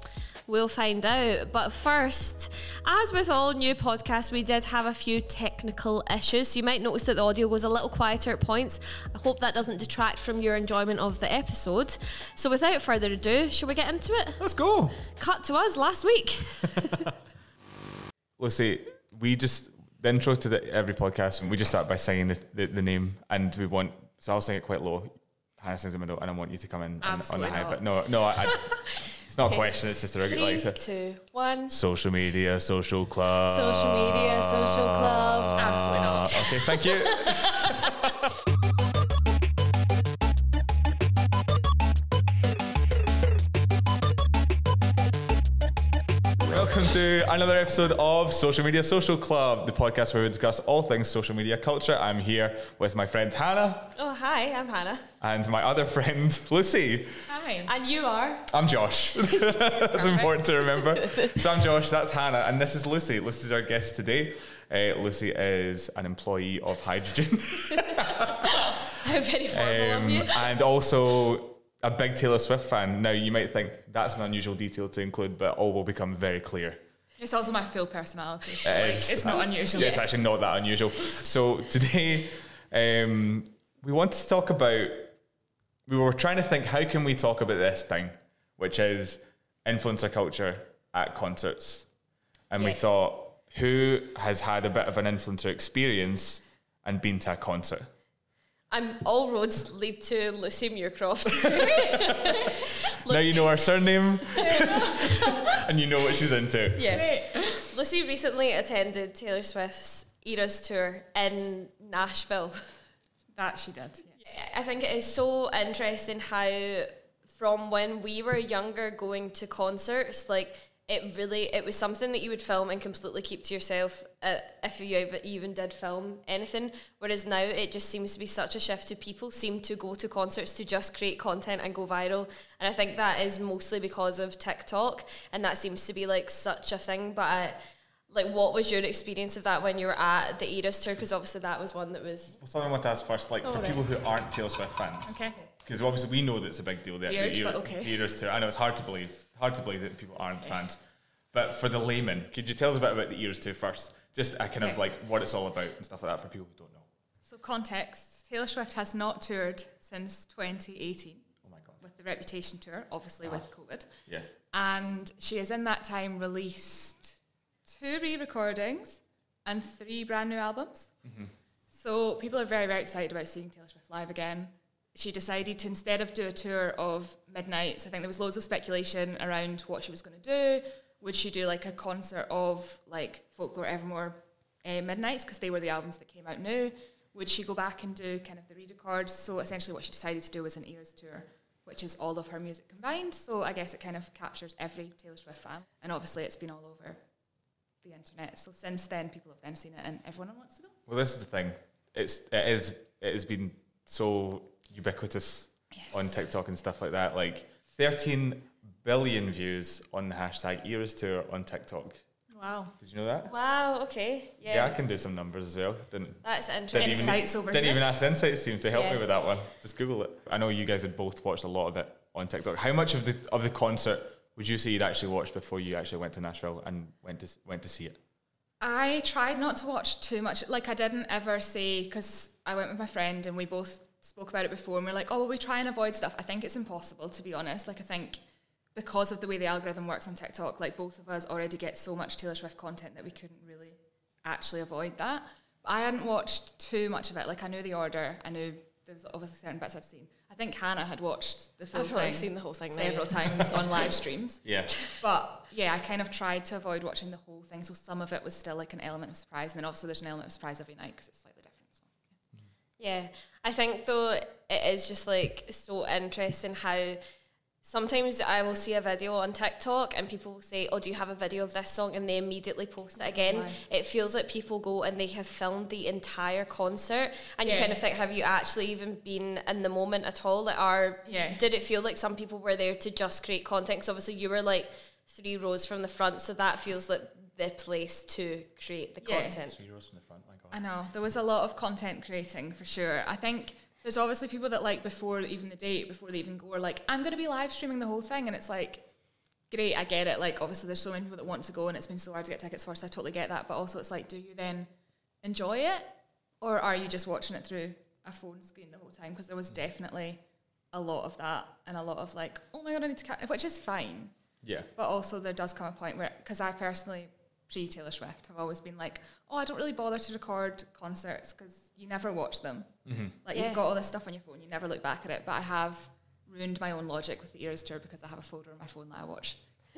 We'll find out. But first, as with all new podcasts, we did have a few technical issues. So you might notice that the audio was a little quieter at points. I hope that doesn't detract from your enjoyment of the episode. So without further ado, shall we get into it? Let's go. Cut to us last week. Lucy, we just, the intro to the, every podcast, we just start by singing the, the, the name. And we want, so I'll sing it quite low. Hannah sings in the middle, and I want you to come in on, on the Absolutely high. not. But no, no, I, I- it's not a question, it's just a regular like, Three, so- two, one. Social Media Social Club. Social media, social club. Absolutely not. Okay, thank you. Welcome to another episode of Social Media Social Club, the podcast where we discuss all things social media culture. I'm here with my friend Hannah Oh, hi, I'm Hannah. and my other friend Lucy. Hi. And you are? I'm Josh. that's important to remember. So I'm Josh, that's Hannah, and this is Lucy. Lucy's our guest today. Uh, Lucy is an employee of Hydrogen How very formal um, of you. and also a big Taylor Swift fan. Now, you might think that's an unusual detail to include, but all will become very clear. It's also my full personality. It is- It's not unusual. Yeah, it's actually not that unusual. So today, um, we want to talk about. We were trying to think how can we talk about this thing, which is influencer culture at concerts, and we Yes. thought who has had a bit of an influencer experience and been to a concert. I'm all roads lead to Lucy Muircroft. Now you know her surname, and you know what she's into. yeah. Lucy recently attended Taylor Swift's Eras tour in Nashville. That she did. I think it is so interesting how, from when we were younger going to concerts, like it really it was something that you would film and completely keep to yourself uh, if you ev- even did film anything whereas now it just seems to be such a shift to people seem to go to concerts to just create content and go viral and i think that is mostly because of tiktok and that seems to be like such a thing but I, like what was your experience of that when you were at the Eras tour because obviously that was one that was Something I want to ask first, like for right. people who aren't Taylor Swift fans. Oh, Okay. Because obviously we know that it's a big deal. That Weird, the Euro- but okay. the Euros tour. I know it's hard to believe. Hard to believe that people aren't fans. But for the layman, could you tell us a bit about the Euros tour first? Just a kind of Okay. like what it's all about and stuff like that for people who don't know. So context: Taylor Swift has not toured since 2018 Oh my god. with the Reputation tour, obviously with COVID, Yeah. and she has in that time released two re-recordings and three brand new albums. So people are very very excited about seeing Taylor Swift live again. She decided to instead of do a tour of midnights, I think there was loads of speculation around what she was going to do. Would she do like a concert of like Folklore Evermore uh, Midnights because they were the albums that came out new? Would she go back and do kind of the re-records? So essentially, what she decided to do was an Eras tour, which is all of her music combined. So I guess it kind of captures every Taylor Swift fan, and obviously it's been all over the internet. So since then, people have then seen it, and everyone wants to go. Well, this is the thing. It's it is it has been so ubiquitous on TikTok and stuff like that. Like 13 billion views on the hashtag Eras tour on TikTok. Wow. Did you know that? wow okay yeah, I can do some numbers as well. Didn't that's Didn't interesting even, Insights over didn't here. even ask the Insights team to help me Yeah. with that one. Just Google it. I know you guys had both watched a lot of it on TikTok. How much of the of the concert would you say you'd actually watched before you actually went to Nashville and went to s- went to see it? I tried not to watch too much. Like I didn't ever say because I went with my friend and we both spoke about it before, and we are like, "Oh, well, we try and avoid stuff." I think it's impossible to be honest. Like I think because of the way the algorithm works on TikTok, like both of us already get so much Taylor Swift content that we couldn't really actually avoid that. But I hadn't watched too much of it. Like I knew the order. I knew there was obviously certain bits I'd seen. I think Hannah had watched the full I've probably thing seen the whole thing now, several times on live streams. Yeah. But yeah, I kind of tried to avoid watching the whole thing. So some of it was still like an element of surprise, and then obviously there's an element of surprise every night because it's slightly different. So. Yeah, I think though it is just like so interesting how sometimes I will see a video on TikTok and people will say, "Oh, do you have a video of this song?" and they immediately post it again. Why? It feels like people go and they have filmed the entire concert, and you Yeah. kind of think, "Have you actually even been in the moment at all?" Like, are Yeah. did it feel like some people were there to just create content? 'Cause obviously you were like three rows from the front, so that feels like the place to create the Yeah. content. Three rows from the front, my God. I know there was a lot of content creating for sure. I think there's obviously people that like before even the date, before they even go, are like, I'm going to be live streaming the whole thing, and it's like, great, I get it. Like obviously there's so many people that want to go, and it's been so hard to get tickets for, so I totally get that. But also it's like, do you then enjoy it, or are you just watching it through a phone screen the whole time? Because there was definitely a lot of that, and a lot of like, oh my god, I need to catch, which is fine. Yeah. But also, there does come a point where, because I personally, pre Taylor Swift, have always been like, oh, I don't really bother to record concerts because you never watch them. Mm-hmm. Like, Yeah. you've got all this stuff on your phone, you never look back at it. But I have ruined my own logic with the Eras Tour because I have a folder on my phone that I watch